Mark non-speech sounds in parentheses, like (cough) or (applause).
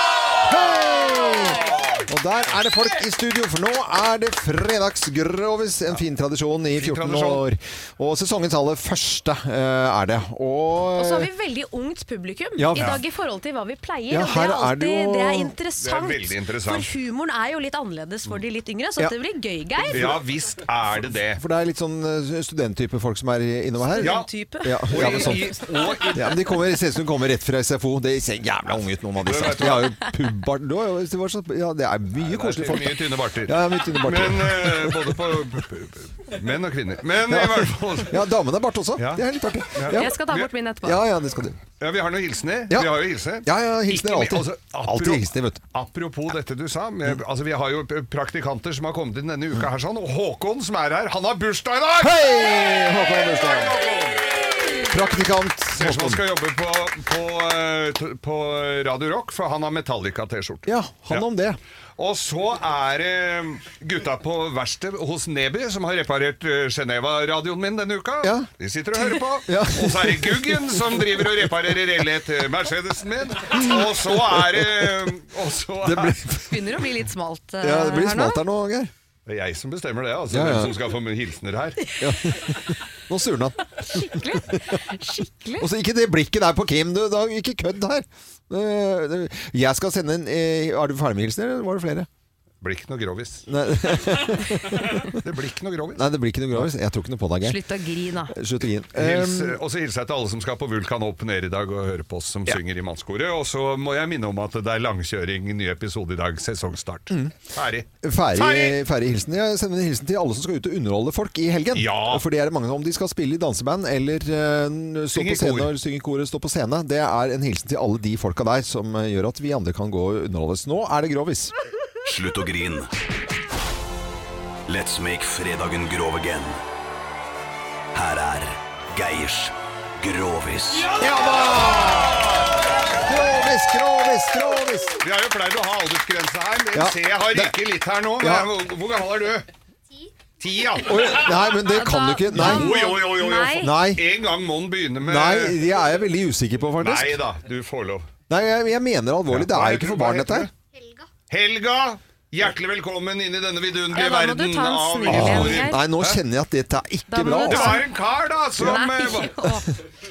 Hei! Og der er det folk i studio, for nå er det fredagsgrovis. En fin tradisjon i 14 tradisjon. år. Og sesongens aller første eh, er det. Og så har vi veldig ungt publikum Ja. i dag i forhold til hva vi pleier. Ja, og her det, er er alltid, det jo- det er interessant. Det er veldig interessant. For humoren er jo litt annerledes for de litt yngre, så Ja. det blir gøy, Geir. Ja visst er det det. For det er litt sånn eh, studenttype folk som er innover her. Ja. Studenttype? Ja, ja, men sånn. Og i- og i- ja, men de kommer, ser ut som de kommer rett fra SFO. De ser jævla unge ut, noen av disse. De har jo pubbar Du har jo- det var så- Ja, det er mye koselige folk. Mye tynne barter. Ja, mye tynne barter. Men eh, både på p- p- menn og kvinner. Men i hvert fall Ja, damene har bart også. Det er litt artig. Ja. Jeg skal ta bort min etterpå. Ja, ja, det skal du. Ja, vi har noen hilsener. Ja. Vi har jo hilsener. Ja, ja, hilsener Ikke- altså, alltid. Alltid apro- hilsener, vet du. Apropos dette du sa, med, altså vi har jo p- praktikanter som har kommet inn denne uka her sånn, og Håkon som er her, han har bursdag i dag! Hei! Håkon har bursdag. Praktikant Ser ut som han Håkon. skal jobbe på, på, eh, t- på Radio Rock, for han har Metallica-T-skjorte. Ja, han om det. Og så er det gutta på verkstedet hos Neby, som har reparert eh, Geneva-radioen min denne uka. De sitter og hører (laughs) på. Og så er det Guggen, som driver og reparerer reelhet Mercedesen min. Og så er det Og så Det er Begynner å bli litt smalt eh, Ja, det blir her nå. smalt her nå, Geir. det er jeg som bestemmer det, altså. Ja, ja. Hvem som skal få hilsener her. Nå surna han. Skikkelig. Og så ikke det blikket der på Kim, du. Da, ikke kødd her. Eh, det- Jeg skal sende en eh, Er du ferdig med hilsener, eller var det flere? Blir ikke noe grovis. Nei. det blir ikke noe grovis. Nei, det blir ikke noe gravis. Jeg tror ikke noe på deg, Geir. Slutt å grine. da. Slutt å grine. Hils, Eh, og så hilser jeg til alle som skal på Vulkan opp nede i dag og høre på oss som synger i mannskoret. Og så må jeg minne om at det er langkjøring, ny episode i dag, sesongstart. Mm. Ferdig. Ferdig, ferdig hilsen. Jeg sender en hilsen til alle som skal ut og underholde folk i helgen. For det er det mange som om de skal spille i danseband eller eh, stå Synge på i scene, kor. og synge i kor eller stå på scene. Det er en hilsen til alle de folka der som eh, gjør at vi andre kan gå og underholdes. Nå er det grovis. Slutt å grin. Let's make fredagen grov again. Her er Geirs Grovis. Ja da! Grovis, grovis, grovis! Vi har jo pleid å ha aldersgrense her, men Ja. se, jeg har Det- ryket litt her nå. Ja. Hvor- Hvor gammel er du? Ti, ja. Oi, nei, men det kan du ikke. Nei. Jo, jo, jo, jo, jo. Nei. En gang må den begynne med Nei, det er jeg veldig usikker på, faktisk. Nei da, du får lov. Nei, jeg, jeg mener alvorlig. Det Hva er jo heter ikke du? for Hva barn, dette heter her. Helga! Hjertelig velkommen inn i denne Ja, vidunderlige da må du verden ta en av snurr igjen, historier. Geir. Ah. Nei, nå kjenner jeg at dette er ikke Da må bra, du ta- Det var en kar, da, som Nei. eh, (laughs) var-